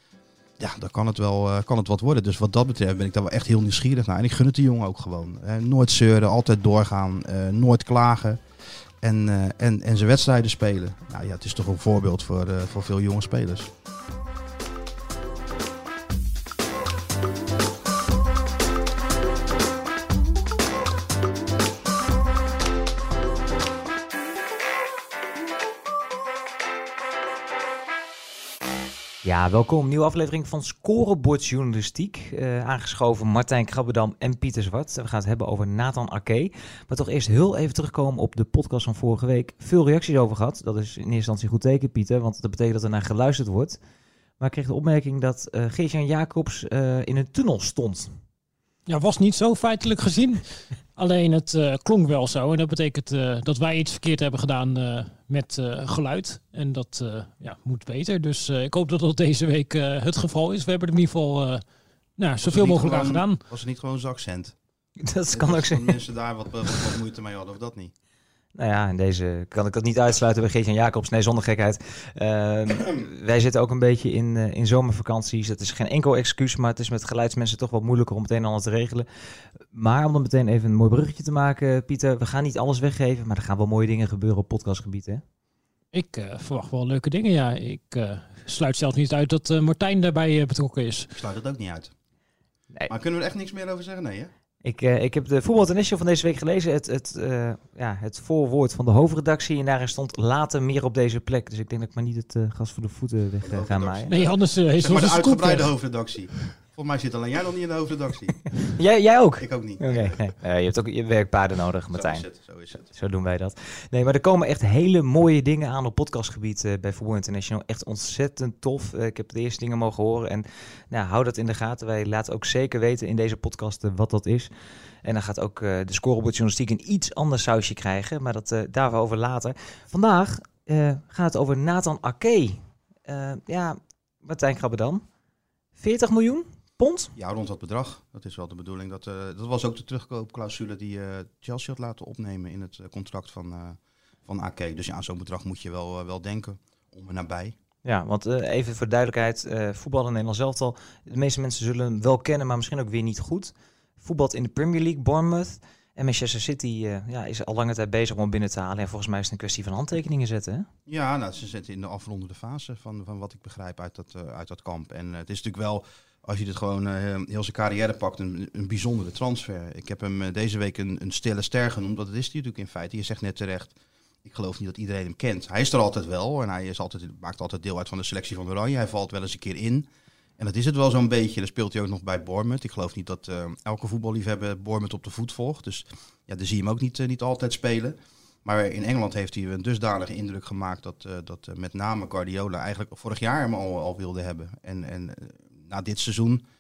Ja, dan kan het wel kan het wat worden. Dus wat dat betreft ben ik daar wel echt heel nieuwsgierig naar. En ik gun het de jongen ook gewoon. nooit zeuren, altijd doorgaan. nooit klagen. En, en, en zijn wedstrijden spelen. Nou ja, het is toch een voorbeeld voor, voor veel jonge spelers. Ja, welkom. Nieuwe aflevering van Scorebordjournalistiek. Uh, aangeschoven Martijn Krabbedam en Pieter Zwart. We gaan het hebben over Nathan Ake. Maar toch eerst heel even terugkomen op de podcast van vorige week. Veel reacties over gehad. Dat is in eerste instantie goed teken, Pieter. Want dat betekent dat er naar geluisterd wordt. Maar ik kreeg de opmerking dat uh, Geert-Jan Jacobs uh, in een tunnel stond. Ja, was niet zo feitelijk gezien. Alleen het uh, klonk wel zo. En dat betekent uh, dat wij iets verkeerd hebben gedaan uh, met geluid. En dat ja, moet beter. Dus ik hoop dat dat deze week het geval is. We hebben er in ieder geval nou, zoveel mogelijk aan gedaan. Was het niet gewoon zakcent? Dat kan ook zijn. mensen daar wat, wat, wat moeite mee hadden of dat niet? Nou ja, in deze kan ik dat niet uitsluiten bij Geert-Jan Jacobs. Nee, zonder gekheid. Uh, wij zitten ook een beetje in, uh, in zomervakanties. Het is geen enkel excuus, maar het is met geluidsmensen toch wat moeilijker om meteen alles te regelen. Maar om dan meteen even een mooi bruggetje te maken, Pieter. We gaan niet alles weggeven, maar er gaan wel mooie dingen gebeuren op podcastgebied, hè? Ik uh, verwacht wel leuke dingen, ja. Ik sluit zelfs niet uit dat Martijn daarbij betrokken is. Ik sluit het ook niet uit. Nee. Maar kunnen we er echt niks meer over zeggen? Nee, hè? Ik, uh, ik heb de Voetbal International van deze week gelezen. Het, het, uh, ja, het voorwoord van de hoofdredactie. En daarin stond later meer op deze plek. Dus ik denk dat ik maar niet het uh, gas voor de voeten weg ga maaien. Nee, anders is het maar de uitgebreide hoofdredactie. Volgens mij zit alleen jij nog niet in de hoofdredactie. jij, jij ook? Ik ook niet. Oké, okay, nee. je hebt ook je werkpaarden nodig, Martijn. Zo is het, zo is het. Zo doen wij dat. Nee, maar er komen echt hele mooie dingen aan op podcastgebied uh, bij Voetbal International. Echt ontzettend tof. Uh, ik heb de eerste dingen mogen horen. En nou, hou dat in de gaten. Wij laten ook zeker weten in deze podcast wat dat is. En dan gaat ook de scorebordjournalistiek een iets ander sausje krijgen. Maar dat daarover later. Vandaag gaat het over Nathan Ake. ja, Martijn Grabbedam. 40 miljoen? Pond? Ja, rond dat bedrag. Dat is wel de bedoeling. Dat, uh, dat was ook de terugkoopclausule die uh, Chelsea had laten opnemen in het uh, contract van, van AK. Dus ja, zo'n bedrag moet je wel, wel denken om er nabij. Ja, want even voor duidelijkheid, voetbal in Nederland zelf al. De meeste mensen zullen hem wel kennen, maar misschien ook weer niet goed. Voetbal in de Premier League, Bournemouth. En Manchester City ja, is al lange tijd bezig om binnen te halen. En volgens mij is het een kwestie van handtekeningen zetten. Hè? Ja, nou, ze zitten in de afrondende fase van, van wat ik begrijp uit dat, uit dat kamp. En het is natuurlijk wel als je dit gewoon uh, heel zijn carrière pakt, een, een bijzondere transfer. Ik heb hem uh, deze week een, een stille ster genoemd, dat is hij natuurlijk in feite. Je zegt net terecht, ik geloof niet dat iedereen hem kent. Hij is er altijd wel en hij is altijd, maakt altijd deel uit van de selectie van Oranje. Hij valt wel eens een keer in. En dat is het wel zo'n beetje. Dan speelt hij ook nog bij Bournemouth. Ik geloof niet dat uh, elke voetballiefhebber Bournemouth op de voet volgt. Dus ja, daar zie je hem ook niet, niet altijd spelen. Maar in Engeland heeft hij een dusdanige indruk gemaakt dat, dat met name Guardiola eigenlijk vorig jaar hem al, al wilde hebben. En, en na dit seizoen,